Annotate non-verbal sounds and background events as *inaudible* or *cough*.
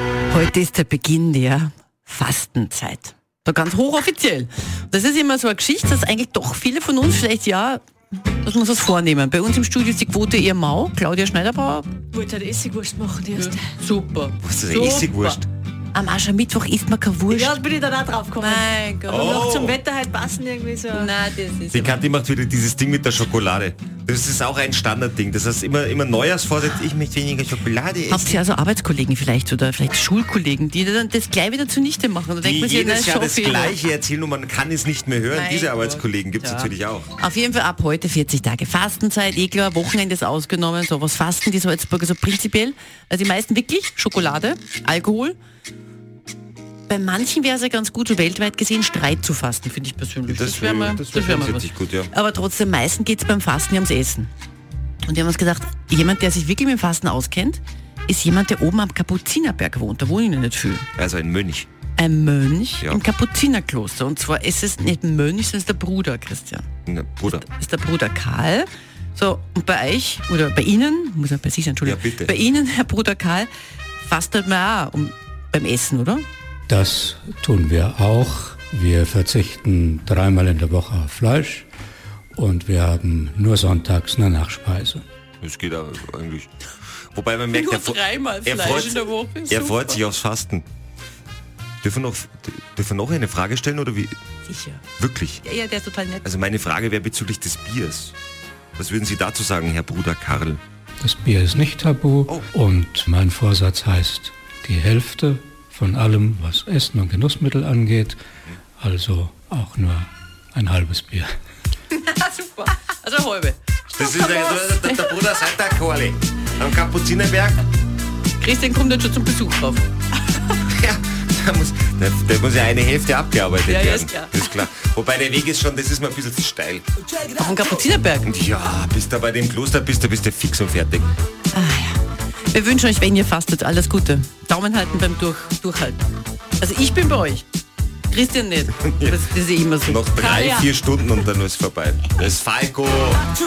Heute ist der Beginn der Fastenzeit. Da ganz hochoffiziell. Das ist immer so eine Geschichte, dass eigentlich doch viele von uns vielleicht ja, dass wir uns was vornehmen. Bei uns im Studio ist die Quote eher mau. Claudia Schneiderbauer. wollte halt Essigwurst machen erst. Super. Was ist Super. Essigwurst? Am Aschermittwoch isst man keine Wurst. Ja, bin ich dann auch drauf gekommen. Mein Gott. Und auch Oh. zum Wetter halt passen irgendwie so. Nein, das Die ist... Kathi macht wieder dieses Ding mit der Schokolade. Das ist auch ein Standardding. Das heißt, immer, immer Neujahrsvorsatz, ich möchte weniger Schokolade Habt essen. ihr also Arbeitskollegen vielleicht oder vielleicht Schulkollegen, die dann das gleich wieder zunichte machen? Oder Die denkt man sich, jedes na, Jahr schon das viel. ne? Gleiche erzählen und man kann es nicht mehr hören. Mein Diese Gott. Arbeitskollegen gibt es Ja. natürlich auch. Auf jeden Fall ab heute 40 Tage Fastenzeit, eh klar, Wochenende ist ausgenommen, so was fasten die Salzburger so prinzipiell. Also die meisten wirklich Schokolade, Alkohol. Bei manchen wäre es ja ganz gut, so weltweit gesehen, Streit zu fasten, finde ich persönlich. Das wär wär- mal- das wär wär mal grundsätzlich was. gut, ja. Aber trotzdem, meisten geht es beim Fasten ja ums Essen. Und wir haben uns gedacht, jemand, der sich wirklich mit dem Fasten auskennt, ist jemand, der oben am Kapuzinerberg wohnt. Da wohnen ja nicht viel Also ein Mönch. ein Mönch Ja. im Kapuzinerkloster. Und zwar ist es nicht ein Mönch, sondern es ist der Bruder, Christian. Na, Bruder. Das ist der Bruder Karl. So, und bei euch, oder bei Ihnen, muss man bei sich, Entschuldigung, Ja, bitte. bei Ihnen, *laughs* Herr Bruder Karl, fastet man auch um, beim Essen, oder? Das tun wir auch. Wir verzichten dreimal in der Woche auf Fleisch und wir haben nur sonntags eine Nachspeise. Das geht auch eigentlich. Wobei man merkt, Nur er, fre- dreimal er, Fleisch freut, in der Woche. er Super. freut sich aufs Fasten. Dürfen wir noch, dürfen wir noch eine Frage stellen oder wie? Sicher. Wirklich? Ja, ja der ist total nett. Also meine Frage wäre bezüglich des Biers. Was würden Sie dazu sagen, Herr Bruder Karl? Das Bier ist nicht tabu Oh. und mein Vorsatz heißt die Hälfte von allem, was Essen und Genussmittel angeht, also auch nur ein halbes Bier. super. Also eine halbe. Das ist der, der, der Bruder Santa-Korle am Kapuzinerberg. *laughs* Christian kommt jetzt schon zum Besuch drauf. Ja, da muss, da, da muss ja eine Hälfte abgearbeitet Ja, ja, werden. ist klar. Das ist klar. Wobei der Weg ist schon, das ist mal ein bisschen zu steil. Auf dem Kapuzinerberg. Und ja, bis da bei dem Kloster bist, da bist du fix und fertig. Wir wünschen euch, wenn ihr fastet, alles Gute. Daumen halten beim Durch Durchhalten. Also ich bin bei euch. Christian *laughs* nicht. Das, das ist eh immer so. Noch drei, Karl, ja. vier Stunden und dann ist vorbei. Das ist Falco.